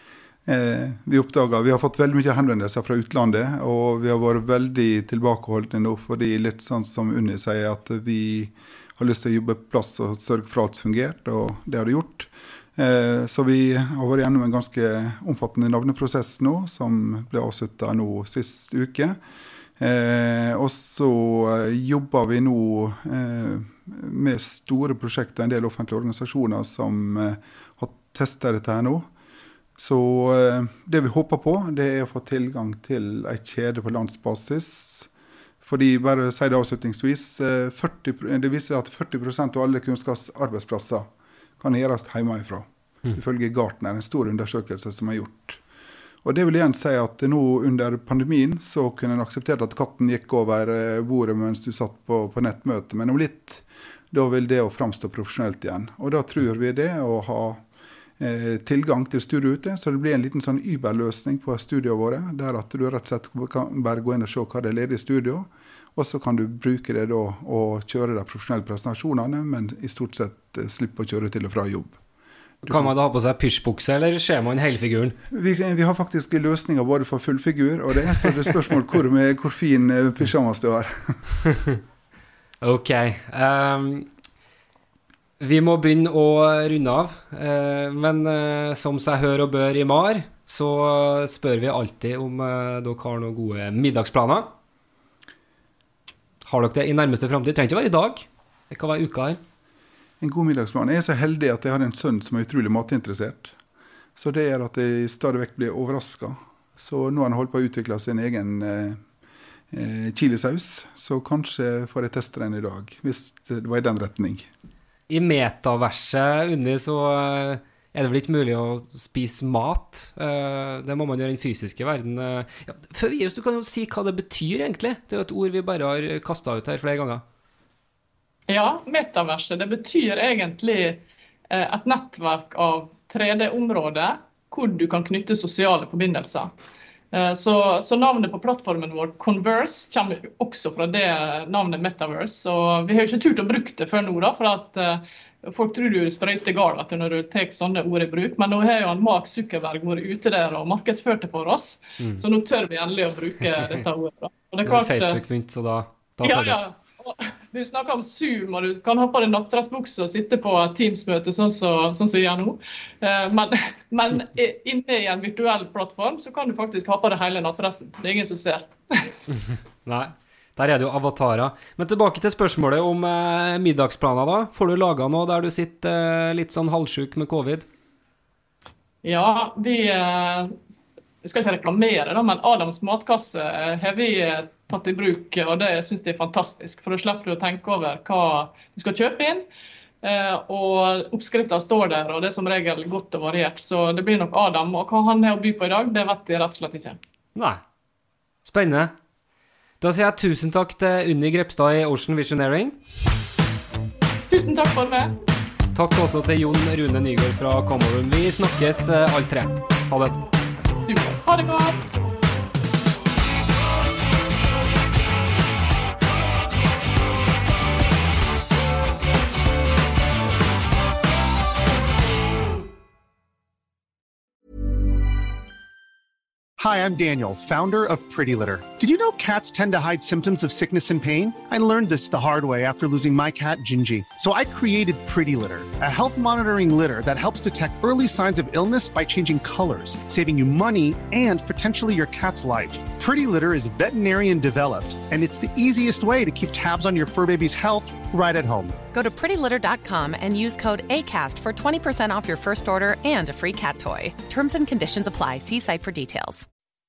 Vi oppdager, vi har fått veldig mye henvendelser fra utlandet, og vi har vært veldig tilbakeholdne nå fordi litt sånn som Unni sier, at vi har lyst til å jobbe på plass og sørge for alt fungerte, og det har det gjort. Så vi har vært gjennom en ganske omfattende navneprosess nå, som ble avslutta nå sist uke. Eh, og så eh, jobber vi nå eh, med store prosjekter, en del offentlige organisasjoner som eh, har testa dette her nå. Så eh, det vi håper på, det er å få tilgang til ei kjede på landsbasis. Fordi, bare si det avslutningsvis, 40, eh, det viser at 40% av alle kunnskapsarbeidsplasser kan gjøres hjemmefra. Mm. Ifølge Gartner, en stor undersøkelse som er gjort. Og det vil igjen si at nå under pandemien så kunne en akseptert at katten gikk over eh, bordet mens du satt på, på nettmøte, men om litt da vil det å framstå profesjonelt igjen. Og da tror vi det å ha tilgang til studio ute, så det blir en liten sånn Uber-løsning på studioene våre. Der at du rett og slett kan bare gå inn og se hva det er ledig studio. Og så kan du bruke det da og kjøre de profesjonelle presentasjonene, men i stort sett eh, slippe å kjøre til og fra jobb. Kan man da ha på seg pysjbukse, eller ser man helfiguren? Vi, vi, har faktisk løsninger både for fullfigur og det, så det er spørsmål hvor, med, hvor fin eh, pysjamas du har. ok. Um, vi må begynne å runde av, uh, men uh, som seg hør og bør i MAR, så spør vi alltid om uh, dere har noen gode middagsplaner. Har dere det i nærmeste framtid? Trenger ikke være i dag. Det kan være uka her en god middagsplan. Jeg er så heldig at jeg har en sønn som er utrolig matinteressert. Så det gjør at jeg stadig vekk blir overraska. Så nå har han holdt på å utvikle sin egen eh, eh, chilisaus. Så kanskje får jeg teste den i dag, hvis det var i den retning. I metaverset, Unni, så eh, er det vel ikke mulig å spise mat. Eh, det må man gjøre i den fysiske verden. Ja, før vi gir oss, du kan jo si hva det betyr, egentlig. Det er jo et ord vi bare har kasta ut her flere ganger. Ja, metaverset det betyr egentlig eh, et nettverk av 3D-områder hvor du kan knytte sosiale forbindelser. Eh, så, så, navnet på plattformen vår, Converse, kommer også fra det navnet Metaverse. Og vi har jo ikke turt å bruke det før nå, da, for at uh, folk tror du sprøyter galt når du tar sånne ord i bruk. Men nå har jo Mark Zuckerberg vært ute der og markedsført det for oss, mm. så nå tør vi endelig å bruke dette ordet. Da. Og det er klart, Facebook-mynt, så da, da tar ja, ja. Du snakker om Zoom, og du kan ha på deg nattdragsbukse og sitte på Teams-møte sånn som så, sånn gjør nå. Eh, men, men, inne i en virtuell plattform så kan du faktisk ha på deg hele nattdressen. Det er ingen som ser. Nei. Der er det jo avatarer. Men tilbake til spørsmålet om eh, middagsplaner, da. Får du laga noe der du sitter eh, litt sånn halvsjuk med covid? Ja, vi eh, skal ikke reklamere, da, men Adams matkasse eh, har vi eh, tatt i bruk, og det syns jeg er fantastisk. For da slipper du å tenke over hva du skal kjøpe inn. Eh, og oppskrifta står der, og det er som regel godt og variert. Så det blir nok Adam. Og hva han har å by på i dag, det vet jeg rett og slett ikke. Nei. Spennende. Da sier jeg tusen takk til Unni Grepstad i Ocean Visioneering. Tusen takk for meg. Takk også til Jon Rune Nygaard fra Commodore. Vi snakkes eh, alle tre. Ha det. Super. Ha det godt. Hi, I'm Daniel, founder of Pretty Litter. Did you know cats tend to hide symptoms of sickness and pain? I learned this the hard way after losing my cat, Gingy. So I created Pretty Litter, a health monitoring litter that helps detect early signs of illness by changing colors, saving you money and potentially your cat's life. Pretty Litter is veterinarian developed, and it's the easiest way to keep tabs on your fur baby's health right at home. Go to prettylitter.com and use code ACAST for 20% off your first order and a free cat toy. Terms and conditions apply. See site for details.